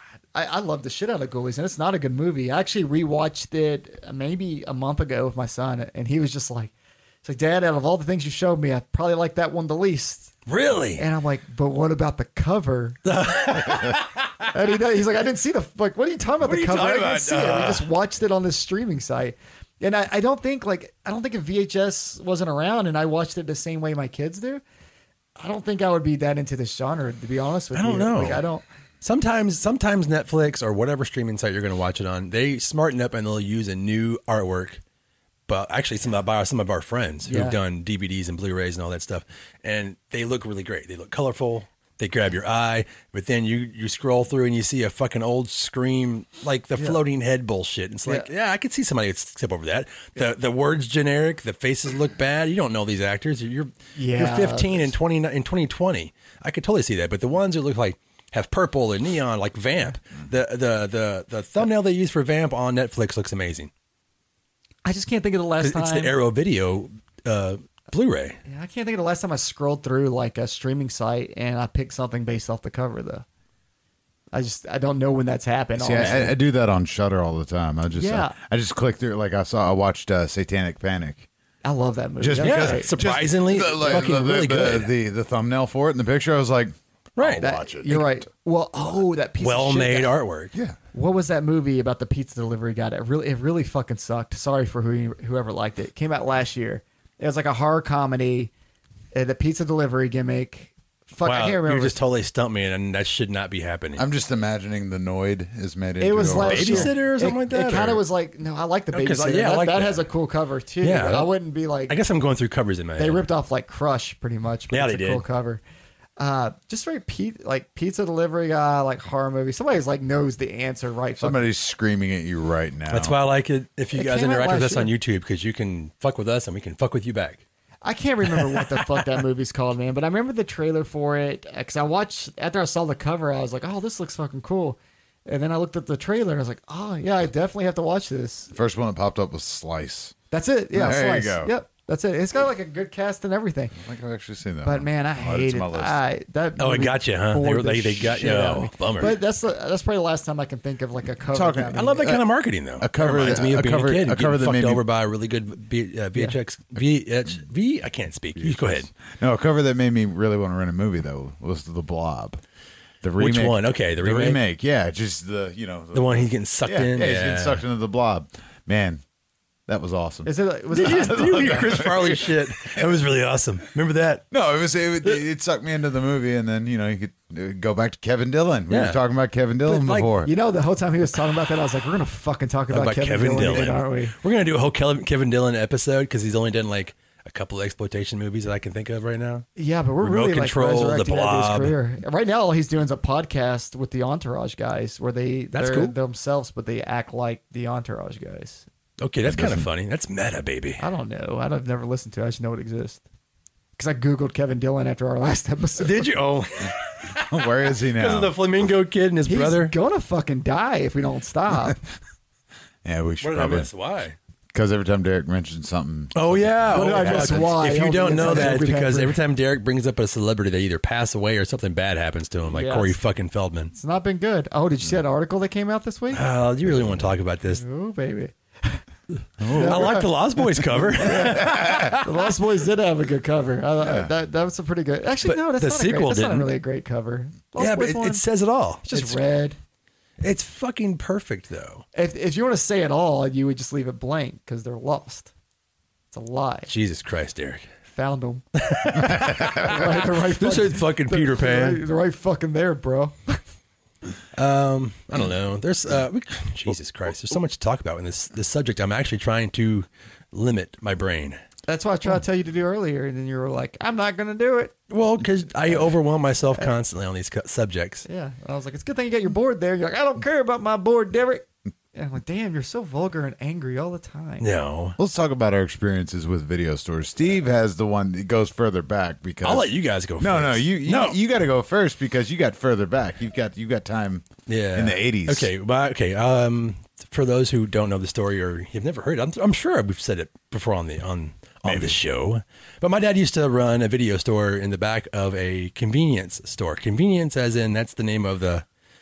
I, I love the shit out of Ghoulies, and it's not a good movie. I actually rewatched it uh, maybe a month ago with my son, and he was just like, "It's like Dad, out of all the things you showed me, I probably like that one the least." Really? And I'm like, but what about the cover? and he, he's like, I didn't see the like. What are you talking about? What are the you cover? I talking didn't about? Uh-huh. see it. We just watched it on this streaming site, and I, I don't think like I don't think if VHS wasn't around and I watched it the same way my kids do, I don't think I would be that into this genre. To be honest with I you, don't know. Like, I don't. Sometimes, sometimes Netflix or whatever streaming site you're going to watch it on, they smarten up and they'll use a new artwork. But actually, some of our some of our friends who've Yeah. done DVDs and Blu-rays and all that stuff, and they look really great. They look colorful. They grab your eye, but then you you scroll through and you see a fucking old scream like the floating head bullshit. It's like, yeah, Yeah. I could see somebody would step over that. The the words generic, the faces look bad. You don't know these actors. You're Yeah. you're 15 in 20 in 2020. I could totally see that. But the ones that look like have purple and neon, like Vamp, the the the the thumbnail they use for Vamp on Netflix looks amazing. I just can't think of the 'Cause last time. It's the Arrow Video uh, Blu-ray. Yeah, I can't think of the last time I scrolled through like a streaming site and I picked something based off the cover though. I just I don't know when that's happened. See, honestly. I, I do that on Shutter all the time. I just, uh, Yeah. I, just click through. Like I saw, I watched uh, Satanic Panic. I love that movie. Just That's because, Yeah, great. just surprisingly, fucking the, really the- good. The, the thumbnail for it in the picture, I was like, Right. I'll That- watch it. Uh, You're right. Well, oh, that piece of shit Well-made that- artwork. Yeah, What was that movie about the pizza delivery guy? That really, it really fucking sucked. Sorry for who, whoever liked it. Came out last year. It was like a horror comedy, uh, the pizza delivery gimmick. Fuck, I Wow, can't you remember. just totally stumped me, and that should not be happening. I'm just imagining the Noid is made into it was a like Babysitter or something it, like that, It kind or- of was like, no, I like the No, 'cause, babysitter. like, yeah, I that, like that that. has a cool cover too. Yeah, but that- I wouldn't be like. I guess I'm going through covers in my. They head. ripped off like Crush pretty much. But Yeah, it's they a did. Cool cover. Uh, just very pe- like pizza delivery guy, like horror movie. Somebody's like knows the answer right. fucking Somebody's screaming at you right now. That's why I like it if you It guys came out interact with last us on YouTube because you can fuck with us and we can fuck with you back. I can't remember what the fuck that movie's called, man. But I remember the trailer for it because I watched after I saw the cover, I was like, "Oh, this looks fucking cool," and then I looked at the trailer, and I was like, "Oh yeah, I definitely have to watch this." The first one that popped up was Slice. That's it. Yeah, There you Slice. go. Yep, that's it. It's got like a good cast and everything. I think I've actually seen that. But one. man, I Oh, it's hate it. my list. I, that Oh, it movie got you, huh? They bored were- the they- they got you. shit out of Oh, me. bummer. But that's the, that's probably the last time I can think of like a cover. Talking- that I love that kind of marketing, though. uh, a cover- It reminds me of a being a cover- kid, and a cover getting that fucked made me- over by a really good B, uh, VHX VH, V. I can't speak. You go ahead. No, a cover that made me really want to rent a movie though was The Blob. The Which remake. one? Okay, the remake? Yeah, just the you know The one he's getting sucked Yeah, in. yeah, he's getting sucked into the blob. Man, that was awesome. Is it? Was Did you, it? did you hear Chris Farley shit? That was really awesome. Remember that? no, it was it, it, it sucked me into the movie, and then you know you could uh, go back to Kevin Dillon. We Yeah. were talking about Kevin Dillon But, like, before. You know, the whole time he was talking about that, I was like, "We're gonna fucking talk about, About Kevin, Dillon, again, aren't we?" We're gonna do a whole Kevin, Kevin Dillon episode because he's only done like a couple of exploitation movies that I can think of right now. Yeah, but we're Remote really control, the like resurrecting that dude's blob. career. Right now, all he's doing is a podcast with the Entourage guys, where they That's they're cool. themselves, but they act like the Entourage guys. Okay, that's kind of funny. That's meta, baby. I don't know. I'd- I've never listened to. it. I just know it exists because I googled Kevin Dillon after our last episode. Did you? Oh, Where is he because now? of the flamingo kid and his He's brother. gonna fucking die if we don't stop. yeah, we should What did I probably miss? Why? because every time Derek mentions something, Oh yeah. What did Oh, I yeah. miss? Why? If you Oh, don't yes, know I that, it's think we had because three. every time Derek brings up a celebrity, they either pass away or something bad happens to him, like Yes. Corey fucking Feldman. it's not been good. Oh, did you see that article that came out this week? Uh, you really want to talk about this? Oh baby, Oh, I like the Lost Boys cover. the Lost Boys did have a good cover. I, I- that that was a pretty good. But Actually, no, that's the not a sequel great, that's not didn't. really a great cover. Lost yeah, but Boys it, one, it says it all. just it's, red. it's fucking perfect though. If if you want to say it all, you would just leave it blank because they're lost. It's a lie. Jesus Christ, Derek. Found them. right, the right This fucking- is fucking Peter the- The Pan. right, the right fucking there, bro. Um, I don't know. There's uh, we, Jesus Christ. There's so much to talk about in this this subject. I'm actually trying to limit my brain. That's what I tried to tell you to do earlier, and then you were like, "I'm not gonna do it." Well, because I overwhelm myself constantly on these cu- subjects. Yeah, and I was like, "It's a good thing you got your board there." You're like, "I don't care about my board, Derek." And I'm like, "Damn, you're so vulgar and angry all the time." No, let's talk about our experiences with video stores. Steve has the one that goes further back because I'll let you guys go. No, first. no, you you, you got to go first because you got further back. You've got you got time. yeah, in the eighties. Okay, well, okay. Um, for those who don't know the story or have never heard, I'm, I'm sure we've said it before on the on on the show. But my dad used to run a video store in the back of a convenience store. Convenience, as in that's the name of the